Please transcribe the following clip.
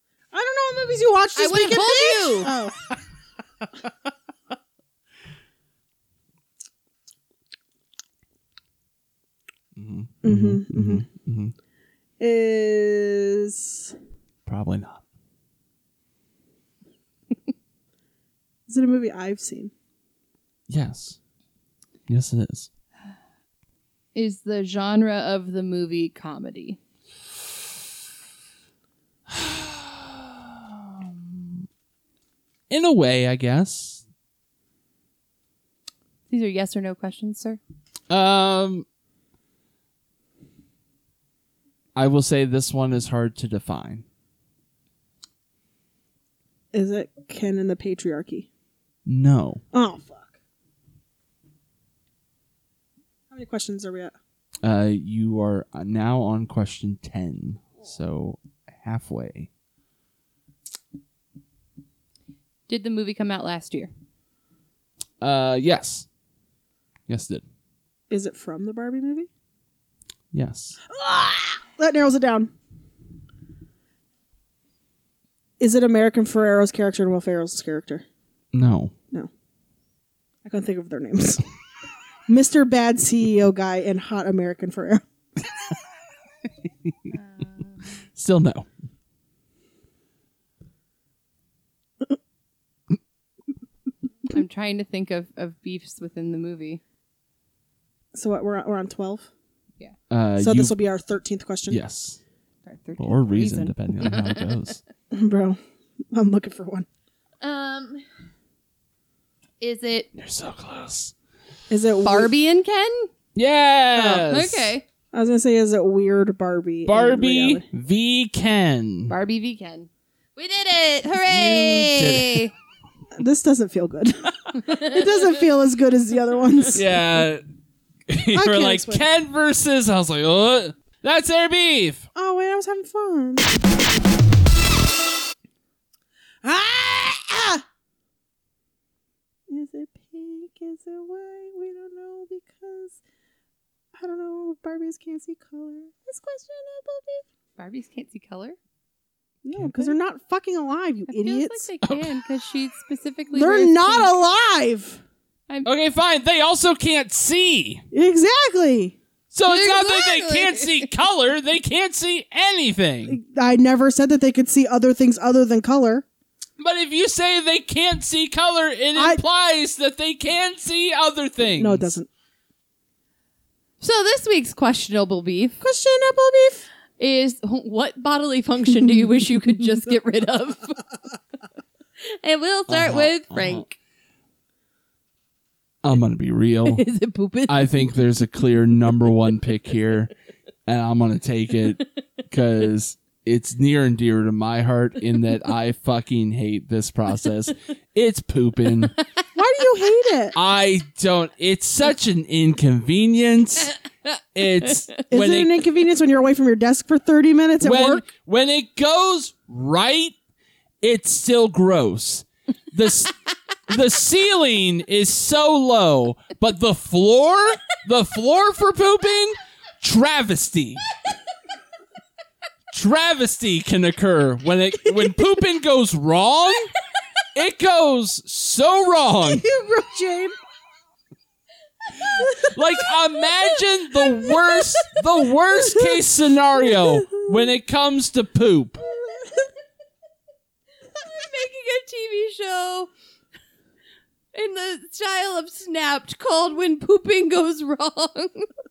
I don't know what movies you watched I this would've weekend. told bitch! you. Oh. Mm-hmm. Mm-hmm. Mm-hmm. Is Probably not. is it a movie I've seen? Yes. Yes, it is. Is the genre of the movie comedy? In a way, I guess. These are yes or no questions, sir. Um, I will say this one is hard to define. Is it Ken and the Patriarchy? No. Oh fuck! How many questions are we at? Uh, you are now on question 10, so halfway. Did the movie come out last year? Uh, yes. Yes, it did. Is it from the Barbie movie? Yes. That narrows it down. Is it American Ferrero's character and Will Ferrell's character? No. No. I couldn't think of their names. Mr. Bad CEO Guy and Hot American Ferrero. Still no. I'm trying to think of, of beefs within the movie. So what, we're, on- we're on 12? Uh, so you- this will be our 13th question? Yes. Or 13th Or reason, depending on how it goes. Bro, I'm looking for one. Um, is it You're so close. Is it we- Barbie and Ken? Yes. Oh, okay. I was going to say, is it weird Barbie? in Barbie reality? v Ken. Barbie v Ken. We did it! did Hooray! This doesn't feel good. it doesn't feel as good as the other ones. Yeah. you I were can't like explain. Ken versus. I was like, oh, that's their beef. Oh, wait, I was having fun. Ah! Is it pink? Is it white? We don't know because I don't know. Barbies can't see color. This question Barbies can't see color. No, Can't because they? they're not fucking alive, you I idiots. Feels like they can because she specifically. they're wears not pink. alive. Okay, fine. They also can't see. Exactly. So it's not that they Exactly. can't see color, they can't see anything. I never said that they could see other things other than color. But if you say they can't see color, it I- implies that they can see other things. No, it doesn't. So this week's questionable beef Questionable beef. is what bodily function do you wish you could just get rid of? and we'll start Uh-huh, with uh-huh. Frank. I'm going to be real. Is it pooping? I think there's a clear number one pick here, and I'm gonna take it because it's near and dear to my heart in that I fucking hate this process. It's pooping. Why do you hate it? I don't. It's such an inconvenience. It's Is when it an it, inconvenience when you're away from your desk for 30 minutes at when work? when it goes right, it's still gross. The s- the ceiling is so low, but the floor, the floor for pooping, travesty. Travesty can occur when it when pooping goes wrong. It goes so wrong. You wrote Jane. Like imagine the worst the worst case scenario when it comes to poop. making a TV show in the style of Snapped called When Pooping Goes Wrong.